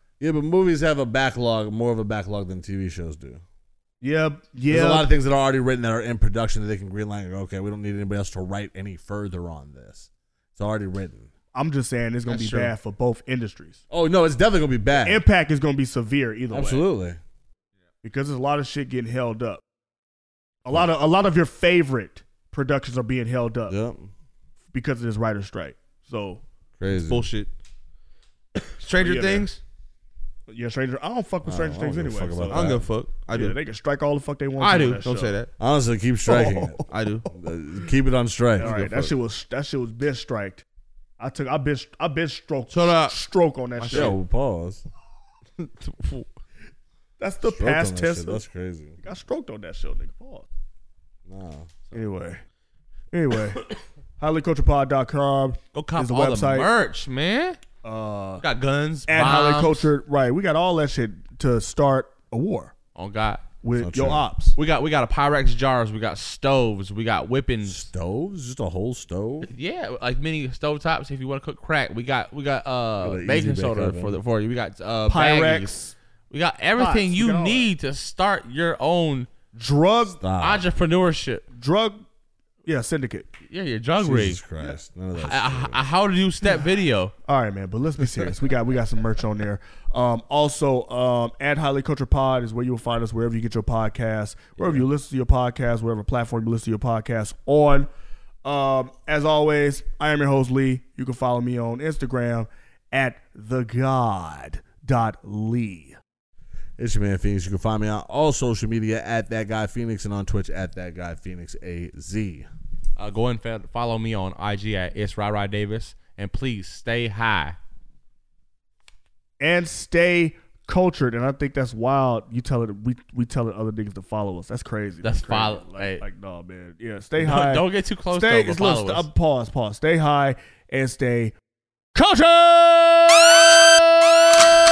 you. Yeah, but movies have a backlog, more of a backlog than TV shows do. Yeah, yeah. There's a lot of things that are already written that are in production that they can greenlight. and go, Okay, we don't need anybody else to write any further on this. It's already written. I'm just saying it's gonna That's be true. bad for both industries. Oh no, it's definitely gonna be bad. Impact is gonna be severe either way. Absolutely. because there's a lot of shit getting held up. A lot of a lot of your favorite productions are being held up yep. because of this writer's strike. So Crazy. It's bullshit. Stranger Yeah, man. Things. yeah, Stranger. I don't fuck with I Stranger don't- I Things don't give a anyway. fuck so- about I don't give a fuck. I Yeah, do. They can strike all the fuck they want. I on do. That Don't show. say that. Honestly, keep striking. it. I do. Uh, Keep it on strike. Oh. All right, that shit was that shit was been striked. I took I been I been stroke Shut up. stroke on that My shit. Yo, pause. That's the Stroked on past that tense. shit. of- That's crazy. I stroked on that show, nigga. Pause. No. Anyway, anyway, highlyculturepod.com Go cop is the all website. the merch, man. Uh, got guns. at highly bombs. cultured. Right, we got all that shit to start a war Oh God. with your true. ops. We got we got a Pyrex jars. We got stoves. We got whippings. Stoves? Just a whole stove? Yeah, like mini stovetops. If you want to cook crack, we got we got uh Got an easy baking bake soda oven. for the for you. We got uh Pyrex. baggies. We got everything Pots. We you got all need to start your own Drug, Stop. entrepreneurship. drug, yeah, syndicate. Yeah, your drug rig. Jesus Christ. None of that. shit. A- a- a uh, How to do step video? All right, man, but let's be serious. We got we got some merch on there. Um, also, um, at Highly Culture Pod is where you'll find us wherever you get your podcast, wherever you listen to your podcast, whatever platform you listen to your podcast on. Um, as always, I am your host Lee. You can follow me on Instagram at thegod.lee. It's your man Phoenix. You can find me on all social media at that guy Phoenix and on Twitch at that guy Phoenix A Z. Uh, go and fa- follow me on IG at it's Rai Rai Davis, and please stay high. And stay cultured. And I think that's wild. You tell it we we tell it other niggas to follow us. That's crazy. That's crazy. follow- Like, like- like nah, man. Yeah, stay Don't- high. don't get too close, Stay, though, but it's- look, follow st- us. uh, pause, pause. Stay high and stay cultured.